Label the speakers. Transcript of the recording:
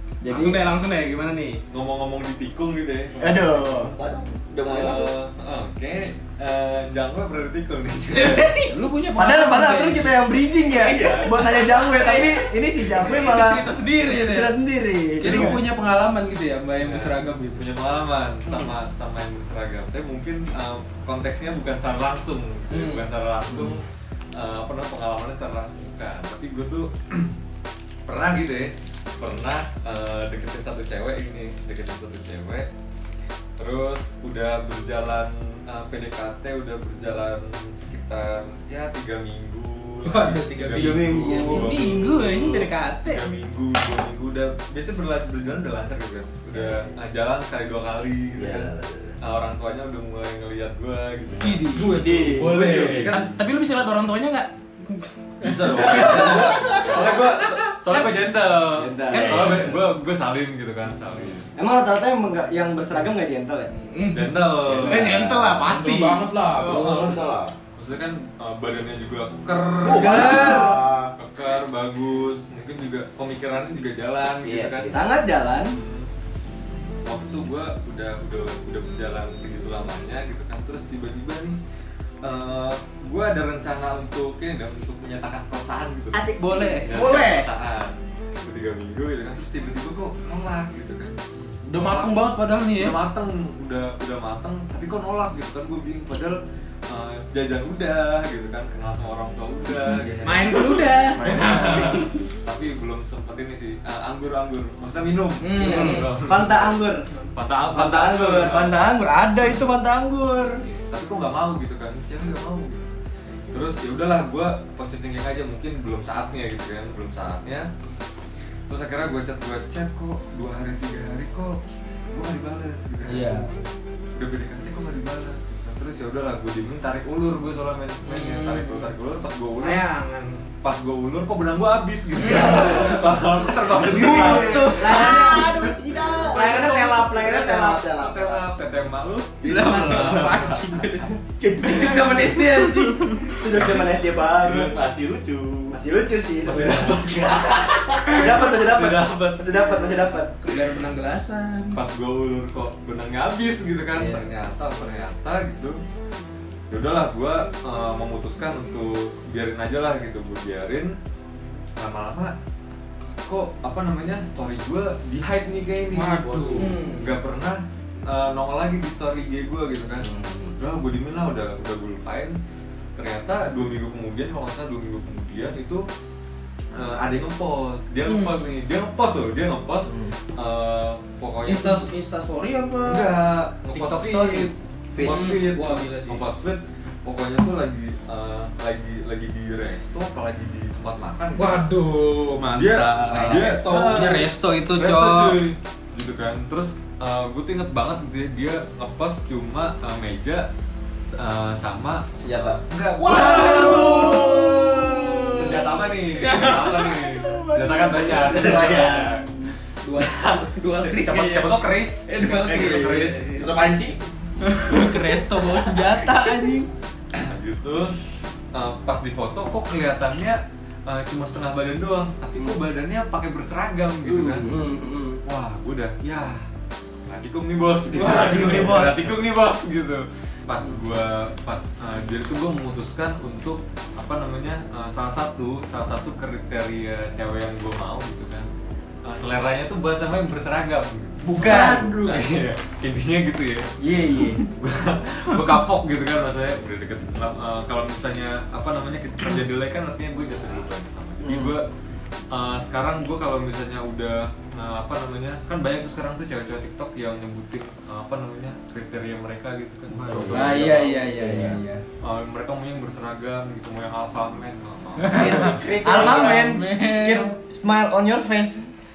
Speaker 1: Langsung deh, langsung deh. Gimana nih?
Speaker 2: Ngomong-ngomong ditikung gitu ya.
Speaker 3: Aduh.
Speaker 4: Udah mulai masuk.
Speaker 2: Eh, Oke, eh, jangan lupa pernah ditikung nih.
Speaker 5: Lu punya
Speaker 3: Padahal
Speaker 5: pengalaman
Speaker 3: padahal
Speaker 5: kayak
Speaker 3: tuh
Speaker 5: gitu?
Speaker 3: kita yang bridging ya. Buat nanya Jamwe tapi ini si Jamwe malah
Speaker 1: Cerita sendiri ya.
Speaker 3: kita sendiri.
Speaker 5: Jadi lu
Speaker 3: nggak?
Speaker 5: punya pengalaman gitu ya, Mbak yang
Speaker 2: Iya.
Speaker 5: berseragam gitu.
Speaker 2: punya pengalaman sama sama yang berseragam tapi mungkin eh, konteksnya bukan secara langsung gitu ya.
Speaker 5: Hmm.
Speaker 2: bukan secara langsung eh, apa namanya pengalamannya secara langsung bukan tapi gue tuh pernah gitu ya pernah eh, deketin satu cewek ini deketin satu cewek terus udah berjalan eh, PDKT udah berjalan sekitar ya tiga minggu lah.
Speaker 5: Waduh, tiga
Speaker 3: minggu.
Speaker 2: dua
Speaker 1: Minggu, ini PDKT.
Speaker 2: Tiga minggu dua minggu udah biasanya berlan- berjalan udah lancar gitu kan udah nah, jalan sekali dua kali gitu kan
Speaker 4: Iya.
Speaker 2: Nah, orang tuanya udah mulai ngelihat gua gitu
Speaker 1: Gini.
Speaker 5: Gue deh.
Speaker 2: boleh kan
Speaker 1: Ta- Tapi lu bisa lihat orang tuanya nggak?
Speaker 2: bisa dong soalnya gua soalnya gua gentle
Speaker 3: Gentle.
Speaker 2: Kan soalnya gua- gua gua salin gitu kan salin
Speaker 3: Emang rata-rata yang, nggak- yang berseragam nggak gentle ya?
Speaker 2: gentle
Speaker 1: Eh, gentle lah pasti.
Speaker 5: Gentle banget lah, bro.
Speaker 4: Oh, udah lah.
Speaker 2: maksudnya kan uh, badannya juga keker
Speaker 4: Oh, parah.
Speaker 2: keker bagus mungkin juga pemikirannya juga jalan gitu
Speaker 4: Iya,
Speaker 2: kan
Speaker 3: Sangat jalan.
Speaker 2: Hmm. waktu gua udah udah udah berjalan segitu lamanya gitu kan terus tiba-tiba nih eh gua ada rencana untuk ini nggak untuk menyatakan perasaan gitu
Speaker 3: Asik.
Speaker 5: Boleh.
Speaker 2: Menyatakan
Speaker 3: Boleh.
Speaker 2: perasaan Itu tiga minggu gitu kan terus tiba-tiba kok nolak gitu kan
Speaker 5: Udah mateng banget padahal nih ya.
Speaker 2: udah mateng udah udah mateng tapi kok nolak gitu kan gue bingung padahal eh, jajan udah gitu kan kenal sama orang tua udah gitu.
Speaker 1: Main pun udah.
Speaker 2: tapi belum sempet ini sih Eh, anggur anggur maksudnya minum
Speaker 1: Hmm.
Speaker 2: Minum, minum.
Speaker 3: Fanta anggur.
Speaker 2: Fanta,
Speaker 3: Fanta anggur, Fanta anggur ada itu Fanta anggur.
Speaker 2: tapi kok nggak mau gitu kan siapa nggak mau gitu. terus ya udahlah gue positif thinking aja mungkin belum saatnya gitu kan belum saatnya terus akhirnya gue chat gue chat kok dua hari tiga hari kok gue nggak dibalas gitu kan
Speaker 3: Iya.
Speaker 2: udah PDKT kok nggak dibalas gitu kan. terus ya udahlah gue diemin tarik ulur gue soalnya main mainnya
Speaker 1: Hmm.
Speaker 2: tarik ulur tarik ulur pas gue ulur
Speaker 1: Bayangan.
Speaker 2: pas gue ulur kok benang gue habis gitu kan Padahal aku terbang sendiri
Speaker 3: Putus.
Speaker 4: Aduh, tidak.
Speaker 3: Layarnya telap, layarnya telap.
Speaker 4: telap, telap.
Speaker 2: telap teteh mak lu
Speaker 1: Gila lah. Anjing. Cicik sama SD anjing.
Speaker 3: Sudah zaman SD banget.
Speaker 4: Masih lucu.
Speaker 3: Masih lucu sih. Masih dapat. Masih dapat, masih dapat.
Speaker 2: Masih dapat.
Speaker 3: Masih dapat, masih dapat.
Speaker 1: Biar benang gelasan.
Speaker 2: pas gue ulur kok benangnya habis gitu kan
Speaker 3: Iya.
Speaker 2: ternyata ternyata gitu ya udahlah gue memutuskan untuk biarin aja lah gitu gue biarin lama-lama kok apa namanya story gue di hide nih kayak ini
Speaker 5: Waduh.
Speaker 2: nggak pernah eh, nongol lagi di story IG gue gitu kan udah gue dimin lah udah udah gue lupain ternyata dua minggu kemudian kalau nggak salah dua minggu kemudian itu eh, ada yang ngepost dia
Speaker 1: Hmm.
Speaker 2: ngepost nih dia ngepost loh dia ngepost
Speaker 3: Hmm.
Speaker 2: eh, pokoknya
Speaker 1: Insta Insta story apa?
Speaker 2: Enggak,
Speaker 1: TikTok
Speaker 2: ngepost
Speaker 1: story.
Speaker 2: feed.
Speaker 1: Feed.
Speaker 2: Ngepost feed.
Speaker 1: Wah, gila sih.
Speaker 2: Ngepost feed. Pokoknya tuh lagi eh, lagi lagi di resto apa lagi di tempat makan.
Speaker 5: Waduh, mantap.
Speaker 2: Dia dia eh,
Speaker 5: resto, punya Ah. resto itu,
Speaker 2: resto,
Speaker 5: Cok.
Speaker 2: cuy. Gitu kan. Terus eh, gue tuh inget banget gitu ya, dia ngepost cuma eh, meja eh, sama
Speaker 4: Senjata.
Speaker 2: Enggak.
Speaker 4: Waduh.
Speaker 2: Senjata apa nih? Senjata apa nih? Senjata kan banyak.
Speaker 4: Senjata banyak.
Speaker 1: Dua dua Chris
Speaker 5: ya.
Speaker 2: Siapa siapa
Speaker 1: kayaknya.
Speaker 2: tuh Chris?
Speaker 1: Eh, dua Chris.
Speaker 2: Chris.
Speaker 4: Udah panci.
Speaker 5: Ke resto bawa senjata anjing.
Speaker 2: gitu Eh, pas di foto kok kelihatannya eh, cuma setengah badan doang tapi kok badannya pakai berseragam gitu kan
Speaker 4: Iya. Hmm,
Speaker 2: wah gue udah ya nah tikung nih bos gitu.
Speaker 3: Wah, tikung nih, bos.
Speaker 2: Nah, tikung nih bos gitu pas gue pas eh, dia tuh gue memutuskan untuk apa namanya eh, salah satu salah satu kriteria cewek yang gue mau gitu kan Eh, seleranya tuh buat sama yang berseragam gitu.
Speaker 3: Bukan.
Speaker 2: Iya, intinya gitu ya
Speaker 3: Iya iya.
Speaker 2: gue kapok gitu kan rasanya udah deket Lam- eh, kalau misalnya apa namanya ke- terjadi delay kan artinya gue jatuh duluan sama jadi
Speaker 3: Hmm.
Speaker 2: gue eh, sekarang gue kalau misalnya udah eh, apa namanya kan banyak tuh sekarang tuh cewek-cewek TikTok yang nyebutin eh, apa namanya kriteria mereka gitu kan
Speaker 1: Wah,
Speaker 2: Cowok-cowok
Speaker 3: Ah
Speaker 2: yang-
Speaker 3: iya iya iya iya. iya.
Speaker 2: eh, mereka mau yang berseragam gitu mau yang alpha man mau- mau.
Speaker 1: Iya,
Speaker 3: Alma men,
Speaker 5: Men.
Speaker 3: Kid, smile on your face.
Speaker 4: hmm.